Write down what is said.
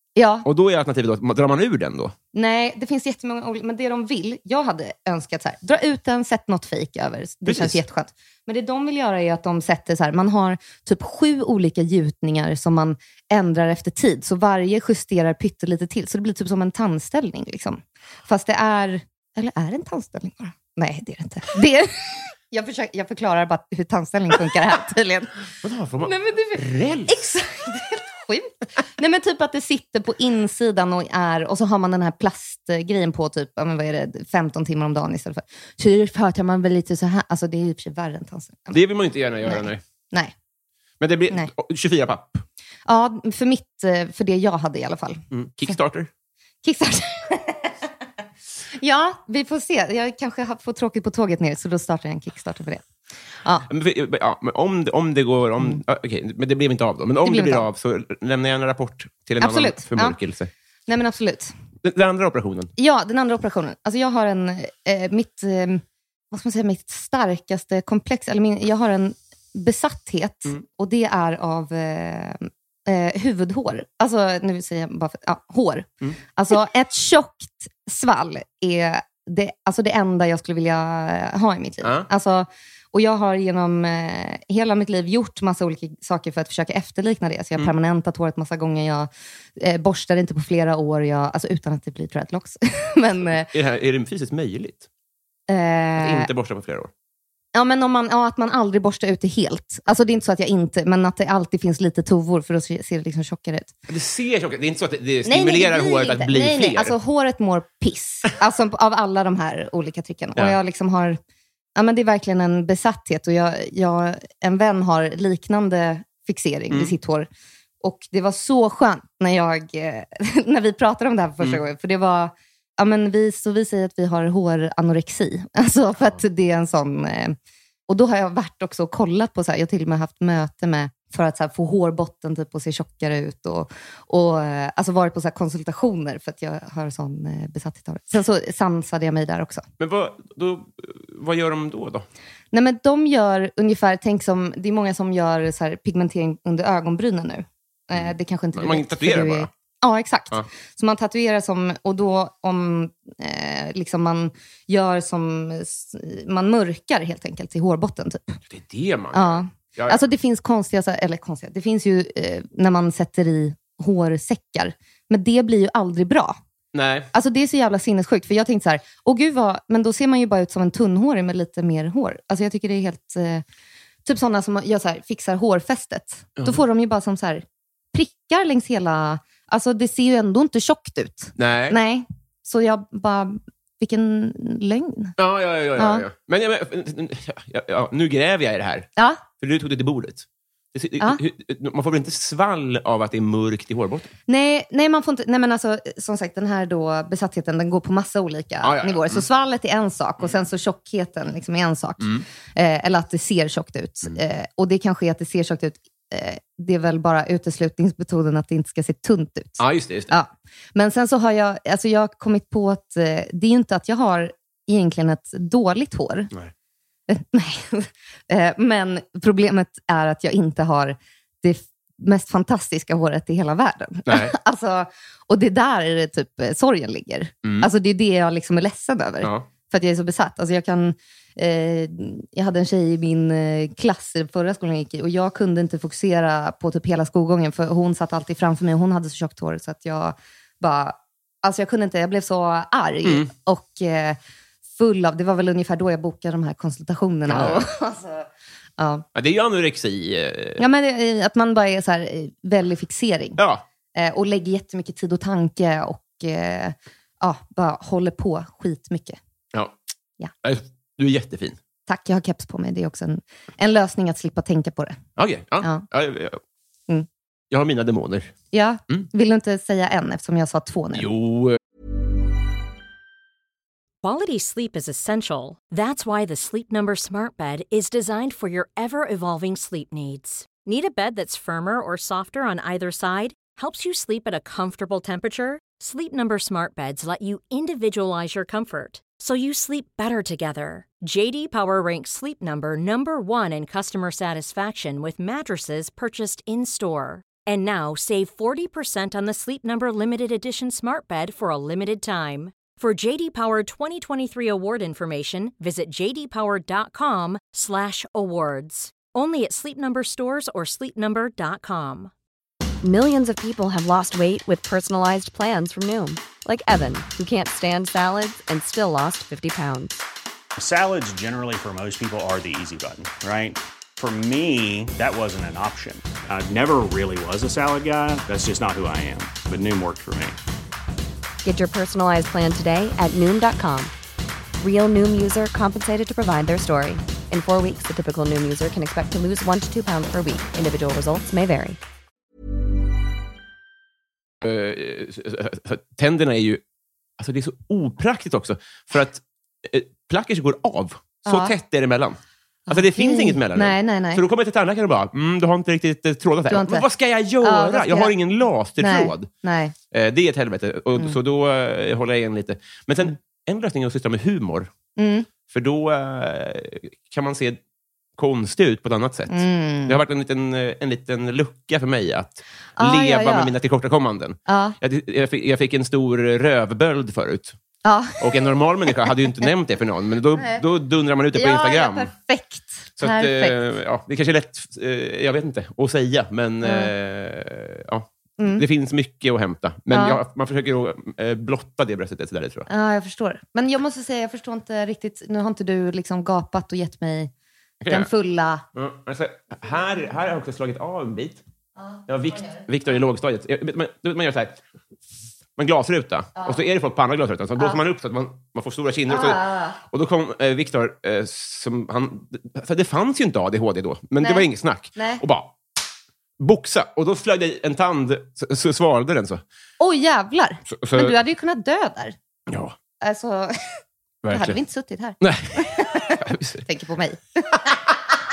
Ja, Och då är alternativet då att man- drar man ur den då? nej, det finns jättemånga olika, men det de vill, jag hade önskat så här, dra ut den, sätt något fejk över. Det Precis. känns jätteskönt. Men det de vill göra är att de sätter så här, man har typ sju olika gjutningar som man ändrar efter tid, så varje justerar pyttelite till, så det blir typ som en tandställning. Liksom. Fast det är, eller är det en tandställning bara? Nej, det är det inte. Det är, jag, försöker, jag förklarar bara hur tandställning funkar här tydligen. Vadå, får man Nej, men det, räls? exakt, sjukt. Nej men typ att det sitter på insidan och är, och så har man den här plastgrejen på typ, ja, men vad är det, 15 timmar om dagen istället för. Så det pratar man väl lite så här, alltså det är ju i och för sig värre än tandställning. Ja, men- Det vill man ju inte gärna göra. Nej. Nej. Nej. Men det blir Nej. 24 papp. Ja, för, mitt, eh, för det jag hade i alla fall. Mm. Kickstarter. Kickstarter. ja, vi får se. Jag kanske har- får tråkigt på tåget ner, så då startar jag en Kickstarter för det. Ja, Men för- Ja, men om, det- om det går... Om, ja, okej, men det blir inte av då. Men om det blir, Mm. blir av inte så lämnar jag en rapport till en annan Absolut. förmörkelse. nej men absolut. Den, den andra operationen. Ja, den andra operationen. Alltså jag har en, eh, mitt, eh, vad ska man säga, mitt starkaste komplex, eller min, jag har en besatthet och det är av eh, eh, huvudhår. Alltså, nu säger jag bara för, ja, hår. Alltså ett tjockt svall är det, alltså det enda jag skulle vilja eh, ha i mitt liv. Ja. Alltså, och jag har genom eh, hela mitt liv gjort massa olika saker för att försöka efterlikna det. Så jag har permanentat håret massa gånger, jag eh, borstar inte på flera år, jag, alltså utan att det blir dreadlocks. Men, eh, Är det, här, är det fysiskt möjligt? Att eh, inte borsta på flera år? ja, men om man, ja, att man aldrig borstar ut det helt. Alltså det är inte så att jag inte, men att det alltid finns lite tovor för då ser ser det liksom tjockare ut. Det ser tjockare Det är inte så att det, det stimulerar det blir håret inte. att bli nej, fler. Nej. Alltså håret mår piss alltså, av alla de här olika tricken. Ja. Och jag liksom har, ja, men det är verkligen en besatthet och jag, jag, en vän har liknande fixering Mm. vid sitt hår. Och det var så skönt när, jag, eh, när vi pratade om det här för första Mm. gången. För det var, ja, men vi, så vi säger att vi har håranorexi. Alltså för att det är en sån... Eh, och då har jag varit också och kollat på, så här, jag har till och med haft möte med för att så här, få hårbotten typ, att se tjockare ut. Och, och, eh, alltså varit på så här, konsultationer för att jag har sån eh, besatthet av det. Sen så sansade jag mig där också. Men vad, då, vad gör de då? då? Nej, men de gör ungefär, tänk som, det är många som gör så här, pigmentering under ögonbrynen nu. Eh, det kanske inte du Mm. Man vet, för tatuerar du är- bara. Ja, exakt. Ja. Så man tatuerar som, och då om eh, liksom man gör som, s- man mörkar helt enkelt i hårbotten typ. Det är det man Ja. Ja, ja. Alltså det finns konstiga, så- eller konstiga, det finns ju eh, när man sätter i hårsäckar. Men det blir ju aldrig bra. Nej. Alltså det är så jävla sinnessjukt, för jag tänkte så här, åh gud vad, men då ser man ju bara ut som en tunnhårig med lite mer hår. Alltså jag tycker det är helt, eh, typ sådana som gör så här, fixar hårfästet. Då får de ju bara som så här, prickar längs hela, alltså det ser ju ändå inte tjockt ut. Nej. Nej, så jag bara, vilken lögn. Ja, ja, ja, ja, ja. Ja. ja. Men, ja, men ja, ja, nu gräver jag i det här. Ja, För du tog det till bordet. Det- det- Ja. hur- Man får väl inte svall av att det är mörkt i hårbotten? Nej, nej, man får inte, nej men alltså, som sagt, den här då, besattheten den går på massa olika Ah, Ja, Mm. ja, ja. nivåer. Så svallet är en sak och sen så tjockheten liksom är en sak. Mm. Eh, eller att det ser tjockt ut. Eh, och det kanske är att det ser tjockt ut, eh, det är väl bara uteslutningsmetoden att det inte ska se tunt ut. Ja, just det. Just det. Ja. Men sen så har jag, alltså jag har kommit på att eh, det är ju inte att jag har egentligen ett dåligt hår. Nej. Eh, Nej. Eh, Men problemet är att jag inte har det f- mest fantastiska håret i hela världen. Nej. Alltså, och det är där är det typ eh, sorgen ligger. Mm. Alltså det är det jag liksom är ledsen över. Ja. För att jag är så besatt. Alltså jag, kan, eh, jag hade en tjej i min eh, klass i förra skolan jag gick i och jag kunde inte fokusera på typ hela skolgången för hon satt alltid framför mig och hon hade så tjockt hår så att jag bara... Alltså jag kunde inte, jag blev så arg. Mm. Och eh, full av, det var väl ungefär då jag bokade de här konsultationerna. Ja. Och, alltså, ja. Ja, det är ju anorexi. eh, ja, men eh, att man bara är så här, eh, väldigt fixering. Ja. Eh, och lägger jättemycket tid och tanke och eh, ja, bara håller på skitmycket. ja. Ja. Du är jättefin. Tack, jag har keps på mig. Det är också en, en lösning att slippa tänka på det. Okej. Ja. Ja. Ja. Ja, ja. Mm. Jag har mina demoner. Ja, Mm. vill du inte säga en eftersom jag sa två nu? Jo. Quality sleep is essential. That's why the Sleep Number Smart Bed is designed for your ever evolving sleep needs. Need a bed that's firmer or softer on either side? Helps you sleep at a comfortable temperature? Sleep Number Smart Beds let you individualize your comfort so you sleep better together. JD Power ranks Sleep Number number 1 in customer satisfaction with mattresses purchased in-store. And now save 40% on the Sleep Number limited edition Smart Bed for a limited time. For JD Power 2023 award information, visit jdpower.com/awards. Only at Sleep Number stores or sleepnumber.com. Millions of people have lost weight with personalized plans from Noom, like Evan, who can't stand salads and still lost 50 pounds. Salads, generally, for most people, are the easy button, right? for me, that wasn't an option. I never really was a salad guy. That's just not who I am. But Noom worked for me. Get your personalized plan today at Noom.com. Real Noom user compensated to provide their story. In four weeks, the typical Noom user can expect to lose one to two pounds per week. Individual results may vary. Eh, tänderna är ju... Alltså det är så opraktiskt också. För att eh, plackers går av. Så Ja. tätt är det emellan. Alltså det finns Okej. inget mellan. Nej, nej, nej. Så då kommer jag till tandläkaren och bara, mm, du har inte riktigt eh, trådat Du här. har inte- Men vad ska jag Ja, göra? vad ska jag har jag- ingen Nej, lasertråd. nej. Eh, det är ett helvete. Och, Mm. Så då eh, håller jag igen lite. Men sen, en lösning är att syssla med humor. Mm, För då eh, kan man se konstig ut på ett annat sätt. mm. Det har varit en liten, eh, en liten lucka för mig att Ah, ja, leva ja. Ah. med mina tillkortakommanden. Ja, Jag, jag, fick, jag fick en stor rövböld förut. ja. Och en normal människa hade ju inte nämnt det för någon, men då, Nej. då dundrar man ut det på ja, Instagram. Ja, perfekt. så att, eh, perfekt. ja, det kanske är lätt, eh, jag vet inte, att säga, men eh, ja, det finns mycket att hämta. Men Mm. Ja. jag, man försöker att, eh, blotta det bröstet lite sådär, tror jag. Ja, jag förstår. Men jag måste säga, jag förstår inte riktigt. Nu har inte du liksom gapat och gett mig den fulla... Ja, alltså, här, här har jag också slagit av en bit. Ja, vikt, Viktor i lågstadiet. Jag- Man, du vet, man gör så här. Man glasruta. Och så är det folk på andra glasrutan. Så blåser man upp så att man, man får stora kinder. Och, Ah, så, och då kom eh, Viktor, eh, som han... För det fanns ju inte ADHD då, men Nej. det var inget snack. Nej. Och bara... Boxa! Och då flög det en tand, så, så svalde den så. Oj, jävlar! så, så Men du hade ju kunnat dö där. Ja, Alltså, då hade vi verkligen. inte suttit här. Nej. Tänker på mig.